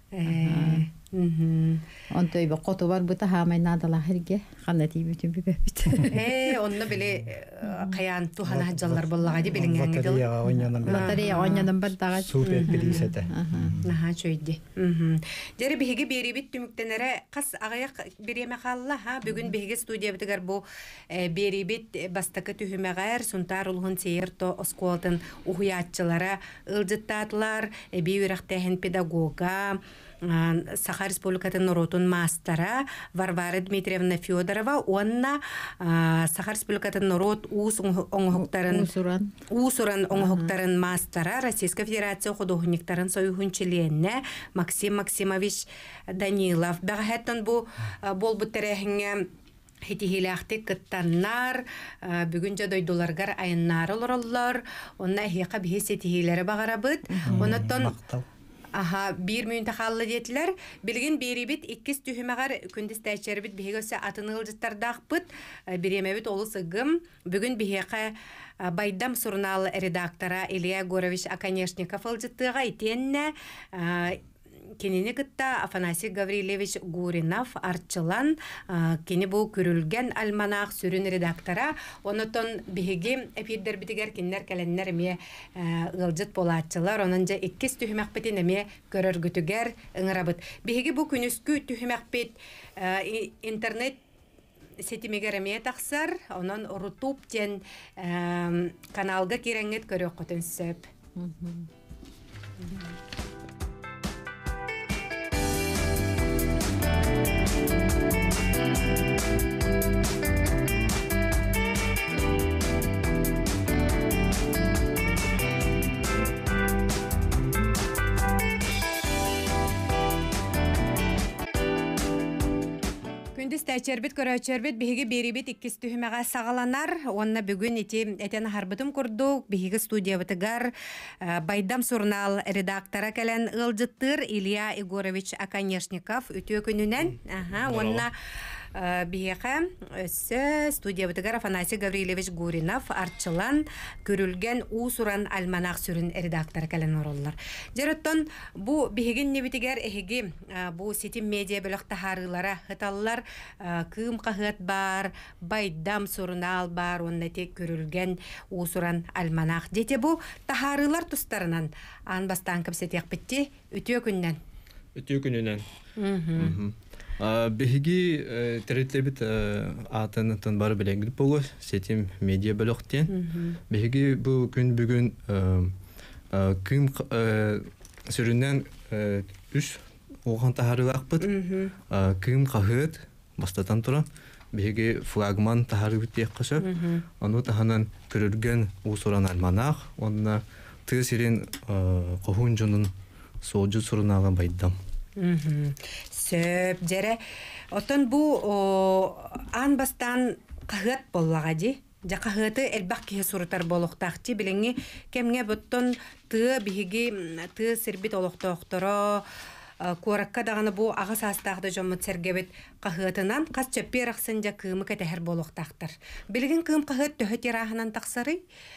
Онто ибо қоту бар бұта хамай надала херге қанна тиіп үтін бі бәбіт. Э, онны біле қаян э, тухана хаджалар боллаға де білін әңгі дел. Лотерия ойнянын бар. Лотерия ойнянын бар даға. Супер білісеті. Наха чөйді. Дәрі бігі бері біт түміктенері қас ағаяқ береме қалла, ха, бүгін бігі студия бітігер бу э, бері біт э, бастықы түхімеғайыр, сұнтар ұлғын сейір то осколтын ұхуятчылары, ұлжыттатылар, бейверақтәхін педагога, Саха Республикатын Норотун мастера Варвара Дмитриевна Федорова, онна Саха Республикатын Норот уус Усуран. Уусуран оңоқтарын мастера Российская Федерация художниктарын союхунчилиенне Максим Максимович Данилов. Бәғәттен бу бол бұттарәхіңе Хитихилахтик кыттаннар, бүгүн жа дойдуларгар айыннары олороллор, онна эхиэка биһи сетихилери багарабыт. Мактал. Аха, бир мүйінті қаллы детілер. Білген берибит иккис түхімәғар күндіз тәчербит бігі атын ылжыттардақпыт. Биремебит олы сыгым. Бүгін бігеқі байдам сурнал редактора Илья Горович Аканешников ылжыттыға итенне кенене кытта Афанасий Гаврилевич Гуринов артчылан кени бу күрүлгән альманах сүрүн редактора онотон биһиги эпирдер битигер киннер келеннер ме ылжыт болатчылар онон же иккис түһмәк бит неме көрөргүтүгер ыңырабыт биһиги бу күнүскү түһмәк бит интернет сетимегереме тахсар онон рутуб тен каналга киреңет көрөк көтөнсөп Күндіз тәчербит көрөчербит биһиги берибит иккис түһүмэҕэ саҕаланар. Онна бүгүн ити этен харбытым курдук биһиги студиябытыгар э, Байдам сурнал редактора кэлэн ылжыттыр Илья Егорович Аканешников үтүө күнүнен. Аха, онна биһиэхэ өссө студиябытыгар Афанасий Гаврилевич Гуринов арчылан көрүлген уу суран альманах сүрүн редактор кэлэн ороллар. Жарыттан бу биһигин небитигер эһиги э, бу сетим медиа бөлөк тахарылара хыталлар кыым кахыт бар, байдам сурунал бар, онна тек көрүлген уусуран альманах. Дете бу тахарылар тустарынан ан бастан кепсетек битти үтүө күннен. Өтүү күнүнен. Биһиги тереттебит атын тын бары биленгил болу сетим медиа бөлөктен. Биһиги бу күн бүгүн кым сүрүнен үш оған тахарылакпыт. Кым кахыт бастатан тура. Биһиги флагман тахарыбыт диэк кышы. Ону таханан көрүлген усуран альманах. Онна тыы сирин кохун жунун соожу сурунага байдам. Сөп жере. Отон бу о, ан бастан кахыт боллага ди. Жа кахыты элбак киһи сурутар болохтахчы билеңи кемге боттон тыы биһиги м, тыы сирбит олохтоохторо Куоракка даганы бу ага састаахда жоммут сергебит кахыытынан кас чөппер аксын жа кыымы кетехер болохтахтар. Билген кыым төһө тираһынан таксары.